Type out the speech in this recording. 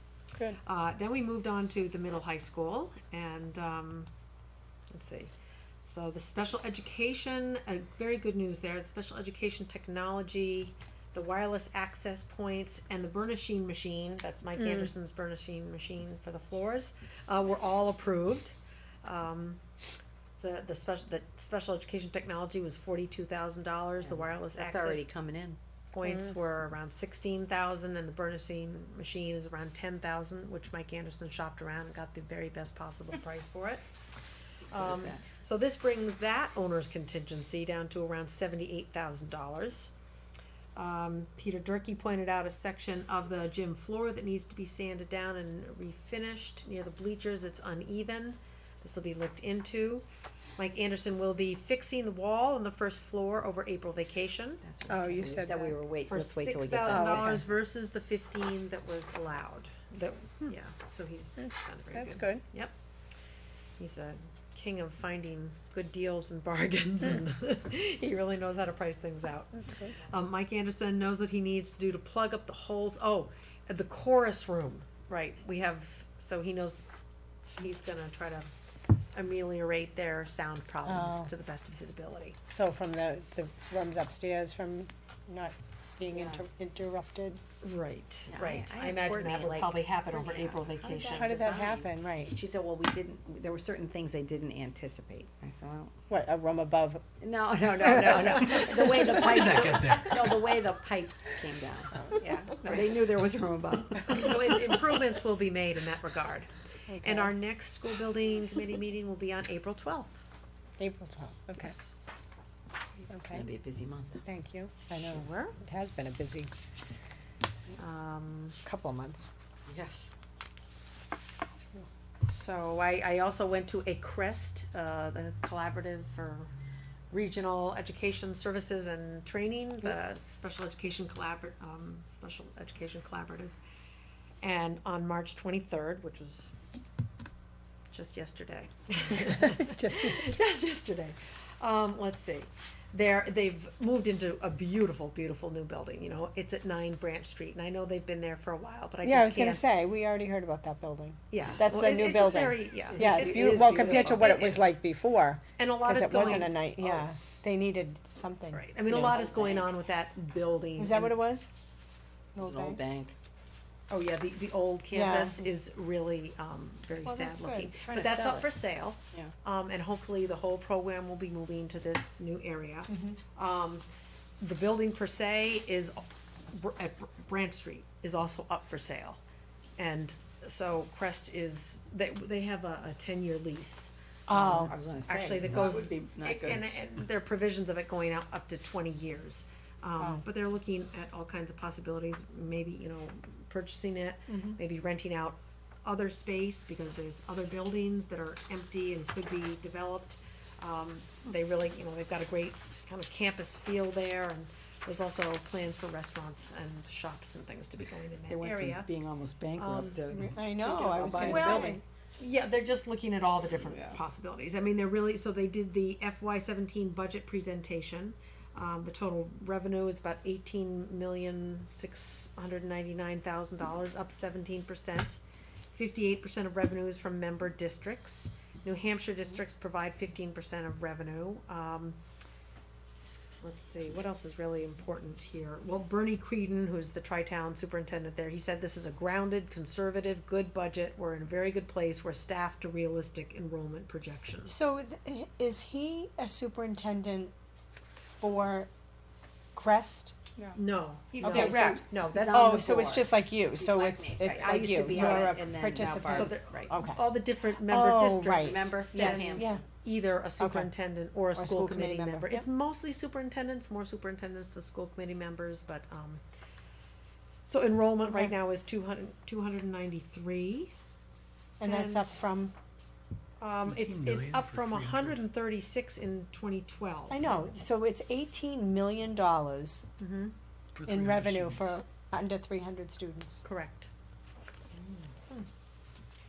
Good. Uh, then we moved on to the middle high school and, um, let's see. So the special education, uh, very good news there, the special education technology, the wireless access points and the burnishing machine, that's Mike Anderson's burnishing machine for the floors, uh, were all approved. Um, the, the special, the special education technology was forty-two thousand dollars, the Yeah, wireless That's access already coming in. points were around sixteen thousand and the burnishing machine is around ten thousand, which Mike Anderson shopped around and got the very best possible price for it. Um, that. so this brings that owner's contingency down to around seventy-eight thousand dollars. Um, Peter Durkee pointed out a section of the gym floor that needs to be sanded down and refinished near the bleachers, it's uneven. This will be looked into. Mike Anderson will be fixing the wall on the first floor over April vacation That's what I Oh, you We said we that. were wait, for let's wait till six we get that. thousand Oh, dollars okay. versus the fifteen that was allowed. That, yeah, so he's done very That's good. Yep. He's a king of finding good deals and bargains and he really knows how to price things out. That's good. Um, Mike Anderson knows what he needs to do to plug up the holes. Oh, the chorus room, right, we have, so he knows, he's gonna try to ameliorate their sound Oh. problems to the best of his ability. So from the, the rooms upstairs from not being Yeah. inter- interrupted? Right, Yeah, I- I right. I asked imagine Courtney, that will like, probably happen over Courtney, April how did vacation. How did that Design. happen, right? She said, well, we didn't, there were certain things they didn't anticipate. I said, well, What, a room above? no, no, no, no, no. The way the How'd that pipes, get there? no, the way the pipes came down. Yeah, they knew there was room above. So i- improvements will be made in that regard. Okay. And our next school building committee meeting will be on April twelfth. April twelfth, okay, It's gonna okay. be a busy month. Thank you. I know, Sure. it has been a busy Um, couple of months. Yes. so I, I also went to a CREST, uh, the Collaborative for Regional Education Services and Training, the Special Education Collabor, um, Special Education Collaborative. And on March twenty-third, which was just yesterday. Just, just yesterday. Um, let's see. They're, they've moved into a beautiful, beautiful new building, you know, it's at nine Branch Street, and I know they've been there for a while, but I just yeah, I was gonna can't- say, we already heard about that building. Yeah. that's Well, the it's- new it's just building. very- Yeah. Yeah, It it's is beautiful, well, compared to beautiful. what it It was is. like before, And a lot cause is it wasn't a going, night, yeah, they needed something. right, I mean, a Yeah. lot is going on with that building. Is that what it and- was? Mm-hmm. It's an old bank. Oh, yeah, the, the old Yeah. canvas is really, um, very Well, sad that's good. looking, Trying but to that's sell up it. for sale. Yeah. Um, and hopefully the whole program will be moving to this new area. Um, the building per se is, up- Br- at Br- Branch Street is also up for sale. And so Crest is, they, they have a, a ten-year lease. Oh, I was gonna say. Actually, that that goes, would be not it- good. and, and there are provisions of it going out up to twenty years. Um, Oh. Wow. but they're looking at all kinds of possibilities, maybe, you know, purchasing it, Mm-hmm. maybe renting out other space, because there's other buildings that are empty and could be developed. Um, they really, you know, they've got a great kind of campus feel there, and there's also a plan for restaurants and shops and things to be going They in that went from area. being almost bankrupt to. I thinking know, I about was buying a gonna Well, say. building. Yeah, they're just looking at all the different Yeah. possibilities. I mean, they're really, so they did the FY seventeen budget presentation. Um, the total revenue is about eighteen million, six hundred ninety-nine thousand dollars, up seventeen percent. Fifty-eight percent of revenue is from member districts. New Hampshire districts provide fifteen percent of revenue. Um, let's see, what else is really important here? Well, Bernie Creedon, who's the tri-town superintendent there, he said this is a grounded, conservative, good budget. We're in a very good place. We're staffed to realistic enrollment projections. So th- is he a superintendent for Crest? No. He's Okay, okay, so- rep. No, that's on Oh, the so it's board. just like you, so like it's, me, it's right. I like used to you, be you're on a it and then now participant. So Barb- there- Right. Okay, all the different member Oh, districts. Remember? Yes. Sam. yeah, Either a superintendent or a school committee member. yeah. It's mostly superintendents, more superintendents than school committee members, but, um, so enrollment right Okay. now is two hundred, two hundred and ninety-three. and that's And- up from, Um, it's, 18 it's million up for from 300. hundred and thirty-six in twenty twelve. I know, so it's eighteen million dollars Mm-hmm, For in 300 revenue students. for under three hundred students. correct.